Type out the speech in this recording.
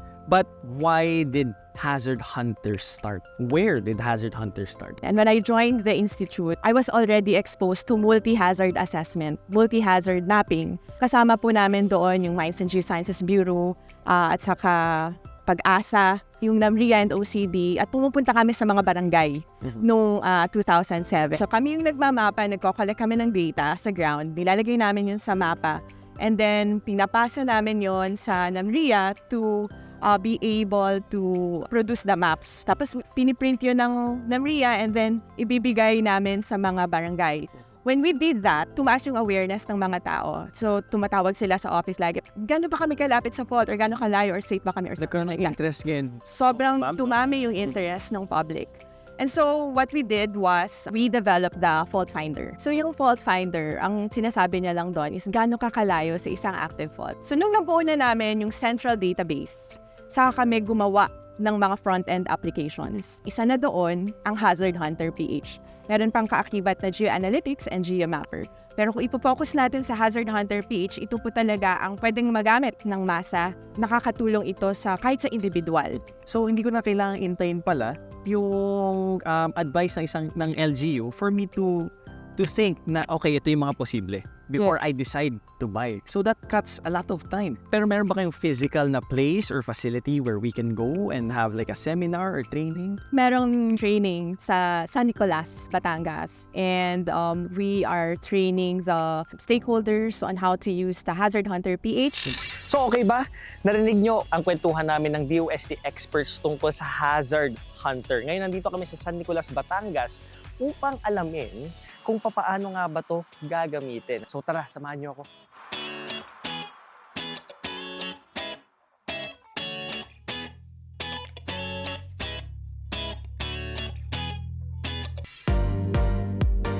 But why did Hazard Hunter start? Where did Hazard Hunter start? And when I joined the institute, I was already exposed to multi-hazard assessment, multi-hazard mapping. Kasama po namin doon yung Mines and Geosciences Bureau ah, at saka Pag-asa, yung NAMRIA and OCD at pumupunta kami sa mga barangay noong ah, 2007. So kami yung nagmamapa, nagko-collect kami ng data sa ground, nilalagay namin yun sa mapa and then pinapasa namin yon sa NAMRIA to uh, be able to produce the maps. Tapos piniprint yun ng NAMRIA and then ibibigay namin sa mga barangay. When we did that, tumaas yung awareness ng mga tao. So, tumatawag sila sa office lagi, gano'n ba kami kalapit sa fault or gano'n kalayo or safe ba kami or Nagkaroon ng something like that. interest ngayon. Sobrang tumami yung interest ng public. And so, what we did was, we developed the fault finder. So, yung fault finder, ang sinasabi niya lang doon is gano'n kakalayo sa isang active fault. So, nung nabuo na namin yung central database, saka kami gumawa ng mga front-end applications. Isa na doon, ang Hazard Hunter PH. Meron pang kaakibat na Geoanalytics and Geomapper. Pero kung ipopokus natin sa Hazard Hunter PH, ito po talaga ang pwedeng magamit ng masa. Nakakatulong ito sa kahit sa individual. So, hindi ko na kailangang intayin pala yung um, advice ng isang ng LGU for me to to think na okay, ito yung mga posible before I decide to buy. So that cuts a lot of time. Pero meron ba kayong physical na place or facility where we can go and have like a seminar or training? Merong training sa San Nicolas, Batangas. And um, we are training the stakeholders on how to use the Hazard Hunter PH. So okay ba? Narinig nyo ang kwentuhan namin ng DOST experts tungkol sa Hazard Hunter. Ngayon nandito kami sa San Nicolas, Batangas upang alamin kung papaano nga ba to gagamitin. So tara, samahan nyo ako.